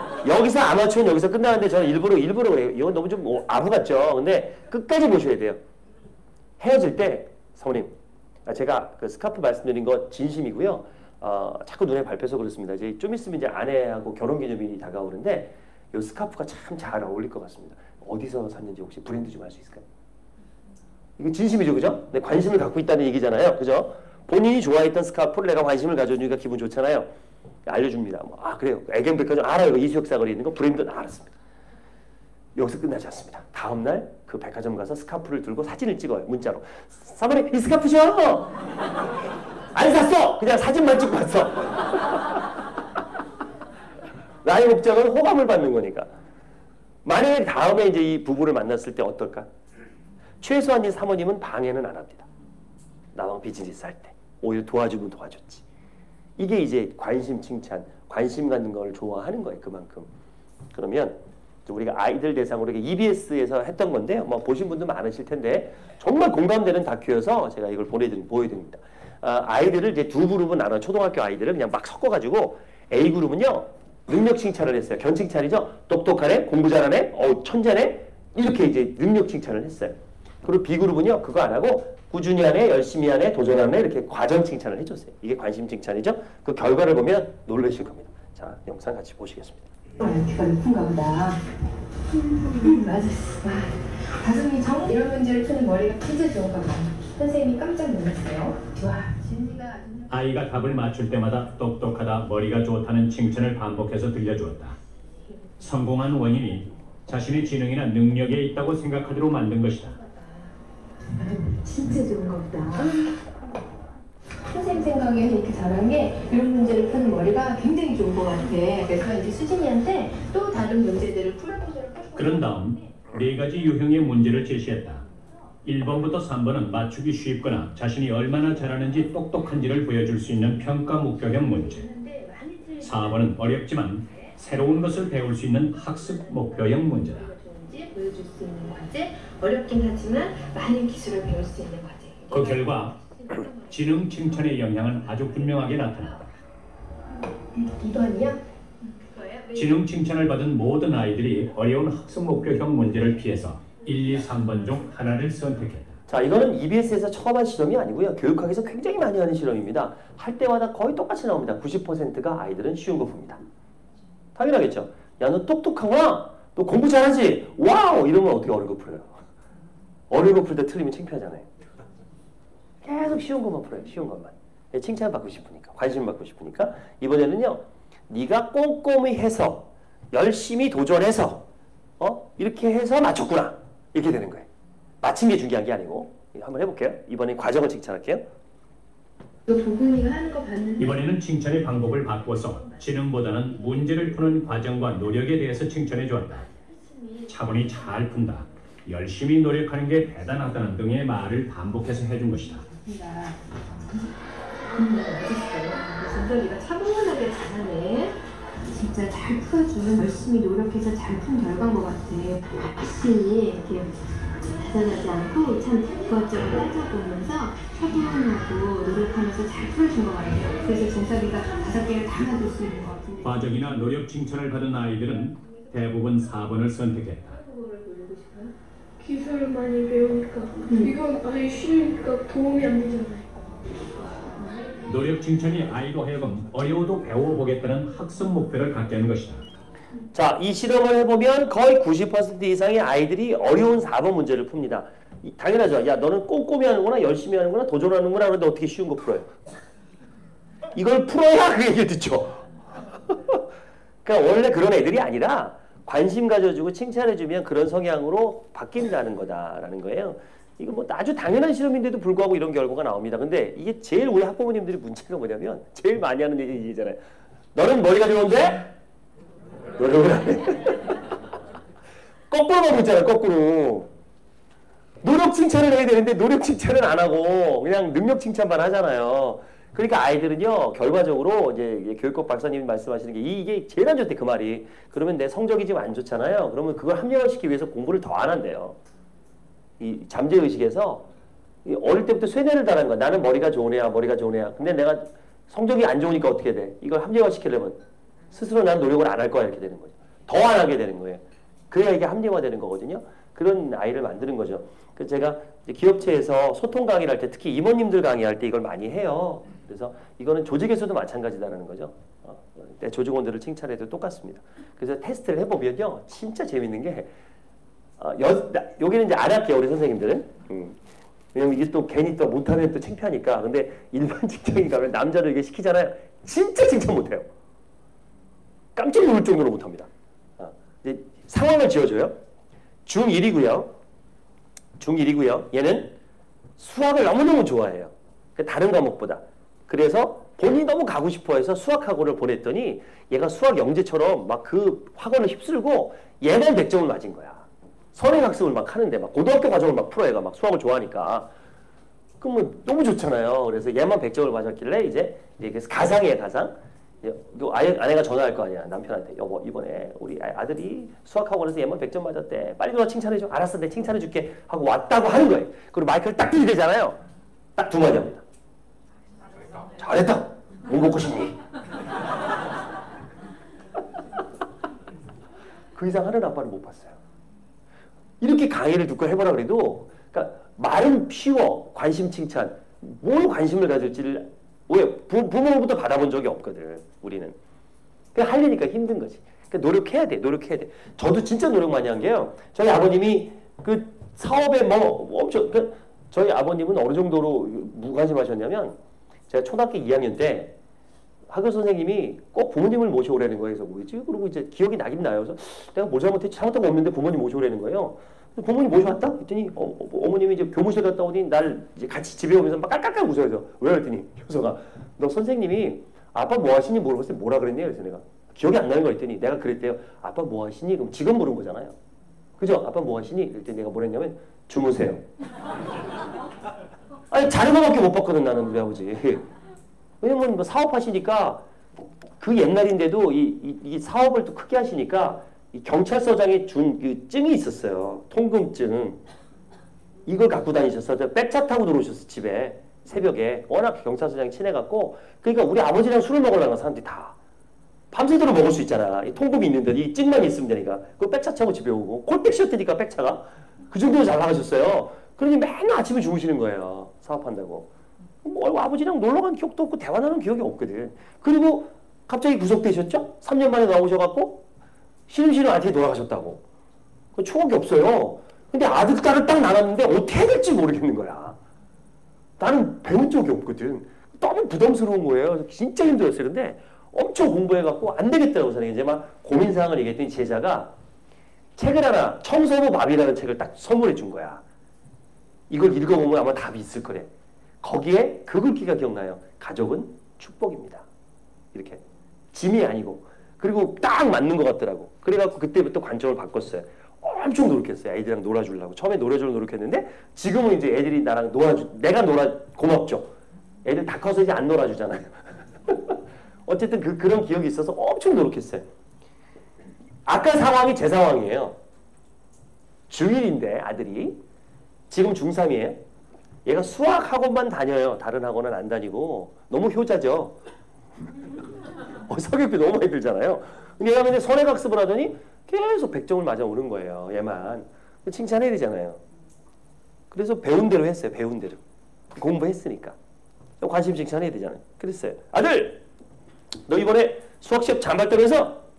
여기서 아마추어는 여기서 끝나는데 저는 일부러 일부러 그래요. 이건 너무 좀 오- 아부 같죠. 근데 끝까지 보셔야 돼요. 헤어질 때 사모님, 아, 제가 그 스카프 말씀드린 거 진심이고요. 어, 자꾸 눈에 밟혀서 그렇습니다. 이제 좀 있으면 이제 아내하고 결혼 기념일이 다가오는데 이 스카프가 참 잘 어울릴 것 같습니다. 어디서 샀는지 혹시 브랜드 좀 알 수 있을까요? 이거 진심이죠, 그죠? 네, 관심을 갖고 있다는 얘기잖아요, 그죠? 본인이 좋아했던 스카프를 내가 관심을 가져주니까 기분 좋잖아요. 알려줍니다. 뭐, 아 그래요. 애경백화점 알아요. 이수역 사거리 있는 거 브랜드는 알았습니다. 여기서 끝나지 않습니다. 다음 날 그 백화점 가서 스카프를 들고 사진을 찍어요. 문자로. 사모님 이 스카프죠? 안 샀어. 그냥 사진만 찍고 왔어. 나의 목적은 호감을 받는 거니까. 만약에 다음에 이제 이 부부를 만났을 때 어떨까? 최소한 이 사모님은 방해는 안 합니다. 나랑 비즈니스 할 때. 오히려 도와주면 도와줬지. 이게 이제 관심 칭찬, 관심 갖는 걸 좋아하는 거예요. 그만큼. 그러면 우리가 아이들 대상으로 EBS에서 했던 건데요. 뭐 보신 분도 많으실 텐데 정말 공감되는 다큐여서 제가 이걸 보내드린 보여드립니다. 아, 아이들을 이제 두 그룹은 나눠 초등학교 아이들을 그냥 막 섞어가지고 A 그룹은요 능력 칭찬을 했어요. 견 칭찬이죠. 똑똑하네, 공부 잘하네, 어 천재네 이렇게 이제 능력 칭찬을 했어요. 그리고 B 그룹은요 그거 안 하고 꾸준히 하네, 열심히 하네, 도전하네 이렇게 과정 칭찬을 해줬어요. 이게 관심 칭찬이죠. 그 결과를 보면 놀라실 겁니다. 자 영상 같이 보시겠습니다. 높은가 보다. 음, 정 이런 문제를 푸는 머리가 진짜 좋은가 봐. 선생님이 깜짝 놀랐어요. 좋아. 아이가 답을 맞출 때마다 똑똑하다, 머리가 좋다는 칭찬을 반복해서 들려주었다. 성공한 원인이 자신의 지능이나 능력에 있다고 생각하도록 만든 것이다. 진짜 좋은가 보다. 선생님 생각에 이렇게 잘한 게 이런 문제를 푸는 머리가 굉장히 좋은 것 같아. 그래서 이제 수진이한테 또 다른 문제들을 풀어보도록 할 거야. 그런 다음 네 가지 유형의 문제를 제시했다. 1번부터 3번은 맞추기 쉽거나 자신이 얼마나 잘하는지 똑똑한지를 보여줄 수 있는 평가 목표형 문제. 근데 많이 틀린 4번은 어렵지만 새로운 것을 배울 수 있는 학습 목표형 문제다. 좋은지 보여줄 수 있는 과제. 어렵긴 하지만 많은 기술을 배울 수 있는 과제. 그 결과 지능 칭찬의 영향은 아주 분명하게 나타났다. 2번이요? 지능 칭찬을 받은 모든 아이들이 어려운 학습 목표형 문제를 피해서 1, 2, 3번 중 하나를 선택했다. 자, 이거는 EBS에서 처음 한 실험이 아니고요. 교육학에서 굉장히 많이 하는 실험입니다. 할 때마다 거의 똑같이 나옵니다. 90%가 아이들은 쉬운 거 풉니다. 당연하겠죠. 야, 너 똑똑하구나. 너 공부 잘하지. 와우! 이러면 어떻게 어려운 거 풀어요? 어려운 거 풀 때 틀리면 창피하잖아요. 계속 쉬운 것만 풀어요. 쉬운 것만. 예, 칭찬 받고 싶으니까. 관심 받고 싶으니까. 이번에는요. 네가 꼼꼼히 해서 열심히 도전해서 어? 이렇게 해서 맞췄구나. 이렇게 되는 거예요. 맞힌 게 중요한 게 아니고 한번 해볼게요. 이번엔 과정을 칭찬할게요. 봤는데 이번에는 칭찬의 방법을 바꿔서 지능보다는 문제를 푸는 과정과 노력에 대해서 칭찬해 주었다. 차분히 잘 푼다. 열심히 노력하는 게 대단하다는 등의 말을 반복해서 해준 것이다. 차분하게 잘하네. 진짜 잘 풀어주면 열심히 노력해서 잘 푼 결과인 것 같아. 확실히 이렇게 대단하지 않고 참 이것저것 따져보면서 차분하고 노력하면서 잘 풀어준 것 같아요. 그래서 진돌이가 다섯 개를 다 만들 수 있는 것 같은데. 과정이나 노력 칭찬을 받은 아이들은 대부분 4번을 선택했다. 기술을 많이 배우니까 이건 아예 쉬우니까 도움이 안 되잖아요. 노력 칭찬이 아이로 하여금 어려워도 배워보겠다는 학습 목표를 갖게 하는 것이다. 자, 이 실험을 해보면 거의 90% 이상의 아이들이 어려운 4번 문제를 풉니다. 이- 당연하죠. 야, 너는 꼼꼼히 하는구나, 열심히 하는구나, 도전하는구나. 그런데 어떻게 쉬운 거 풀어요? 이걸 풀어야 그 얘기를 듣죠. 그러니까 원래 그런 애들이 아니라 관심 가져주고 칭찬해주면 그런 성향으로 바뀐다는 거다라는 거예요. 이거 뭐 아주 당연한 실험인데도 불구하고 이런 결과가 나옵니다. 근데 이게 제일 우리 학부모님들이 문제가 뭐냐면 제일 많이 하는 얘기 얘기잖아요. 너는 머리가 좋은데 노력을 안 해. 거꾸로 가고 있잖아요. 거꾸로. 노력 칭찬을 해야 되는데 노력 칭찬을 안 하고 그냥 능력 칭찬만 하잖아요. 그러니까 아이들은요 결과적으로 이제 교육학 박사님이 말씀하시는 게 이- 이게 제일 안 좋대 그 말이. 그러면 내 성적이 지금 안 좋잖아요. 그러면 그걸 합리화시키기 위해서 공부를 더 안 한대요. 이 잠재 의식에서 이 어릴 때부터 쇠뇌를 달한 거야. 나는 머리가 좋은 애야, 머리가 좋은 애야. 근데 내가 성적이 안 좋으니까 어떻게 돼? 이걸 합리화 시키려면 스스로 난 노력을 안 할 거야 이렇게 되는 거죠. 더 안 하게 되는 거예요. 그래야 이게 합리화되는 거거든요. 그런 아이를 만드는 거죠. 그 제가 기업체에서 소통 강의를 할 때 특히 임원님들 강의할 때 이걸 많이 해요. 그래서 이거는 조직에서도 마찬가지다라는 거죠. 어, 내 조직원들을 칭찬해도 똑같습니다. 그래서 테스트를 해보면요, 진짜 재밌는 게 어, 여, 나, 여기는 이제 안 할게요, 우리 선생님들은. 음. 왜냐면 이게 또 괜히 또 못하면 또 창피하니까. 근데 일반 직장인 가면 남자를 이게 시키잖아요. 진짜 칭찬 못해요. 깜짝 놀랄 정도로 못합니다. 어, 상황을 지어줘요. 중1이고요. 중1이고요. 얘는 수학을 너무너무 좋아해요. 그 다른 과목보다. 그래서 본인이 너무 가고 싶어 해서 수학학원을 보냈더니 얘가 수학 영재처럼 막 그 학원을 휩쓸고 얘만 100점을 맞은 거야. 선행학습을 막 하는데 막 고등학교 과정을 막 풀어 얘가 막 수학을 좋아하니까. 그러면 너무 좋잖아요. 그래서 얘만 100점을 맞았길래 이제 그래서 가상이에요, 가상. 아예 아내가 전화할 거 아니야 남편한테. 여보 이번에 우리 아- 아들이 수학학원에서 얘만 100점 맞았대. 빨리 누나 칭찬해줘. 알았어 내가 칭찬해줄게 하고 왔다고 하는 거예요. 그리고 마이크를 딱 들이대잖아요. 딱 두 마디 합니다. 잘했다. 뭐 먹고 싶니? 그 이상 하는 아빠를 못 봤어요 이렇게 강의를 듣고 해보라 그래도 그러니까 말은 쉬워 관심 칭찬. 뭘 관심을 가질지를 왜 부, 부모로부터 받아본 적이 없거든 우리는. 그 하려니까 힘든 거지. 그러니까 노력해야 돼 노력해야 돼. 저도 진짜 노력 많이 한 게요. 저희 아버님이 그 사업에 뭐 엄청 그 저희 아버님은 어느 정도로 무관심하셨냐면 제가 초등학교 2학년 때 학교 선생님이 꼭 부모님을 모셔오라는 거예요. 그래서 뭐지? 그러고 이제 기억이 나긴 나요. 그래서 내가 뭘 잘못했지? 잘못한 거 없는데 부모님 모셔오라는 거예요. 부모님 모셔왔다? 그랬더니 어, 머님이 이제 교무실 갔다 오니 날 이제 같이 집에 오면서 막 깔깔깔 웃어요. 왜? 그랬더니 효서가 너 선생님이 아빠 뭐 하시니 물어봤을 때 뭐라 그랬냐? 그래서 내가 기억이 안 나는 거 했더니 내가 그랬대요. 아빠 뭐 하시니? 그럼 지금 물은 거잖아요. 그죠? 아빠 뭐 하시니? 그랬더니 내가 뭐랬냐면 주무세요. 아니 자는 거밖에 못 봤거든 나는 우리 아버지. 왜냐면 뭐 사업하시니까 그 옛날인데도 이, 이, 이 사업을 또 크게 하시니까 이 경찰서장이 준 그 증이 있었어요. 통금증. 이걸 갖고. 요 백차 타고 들어오셨어 집에 새벽에. 워낙 경찰서장이 친해갖고 그러니까 우리 아버지랑 술을 먹으려는 사람들이 다 밤새도록 먹을 수 있잖아. 이 통금이 있는데 이 증만 있으면 되니까. 그 백차 타고 집에 오고 콜백시였다니까 백차가. 그 정도로 잘 나가셨어요. 그러니 맨날 아침에 주무시는 거예요. 사업한다고. 뭐 아버지랑 놀러 간 기억도 없고 대화 나눈 기억이 없거든. 그리고 갑자기 구속되셨죠? 3년 만에 나오셔갖고 시름시름 한테 돌아가셨다고. 그 추억이 없어요. 근데 아들, 딸을 딱 나갔는데 어떻게 해야 될지 모르겠는 거야. 나는 배운 적이 없거든. 너무 부담스러운 거예요. 진짜 힘들었어요. 근데 엄청 공부해갖고 안 되겠더라고, 선생님. 이제 막 고민사항을 얘기했더니 제자가 책을 하나, 청소부 밥이라는 책을 딱 선물해 준 거야. 이걸 읽어보면 아마 답이 있을 거래. 거기에 그 글귀가 기억나요. 가족은 축복입니다. 이렇게. 짐이 아니고. 그리고 딱 맞는 것 같더라고. 그래갖고 그때부터 관점을 바꿨어요. 엄청 노력했어요. 애들이랑 놀아주려고. 처음에 놀아주려고 노력했는데 지금은 이제 애들이 나랑 놀아주, 내가 놀아, 고맙죠. 애들 다 커서 이제 안 놀아주잖아요. 어쨌든 그, 그런 기억이 있어서 엄청 노력했어요. 아까 상황이 제 상황이에요. 중1인데 아들이 지금 중3이에요. 얘가 수학 학원만 다녀요. 다른 학원은 안 다니고 너무 효자죠. 어, 성격비 너무 많이 들잖아요. 얘가 근데 선행학습을 하더니 계속 100점을 맞아 오는 거예요. 얘만 칭찬해야 되잖아요. 그래서 배운 대로 했어요. 배운 대로 공부했으니까 관심 칭찬해야 되잖아요. 그랬어요. 아들, 너 이번에 수학 시험 잘 봤다면서?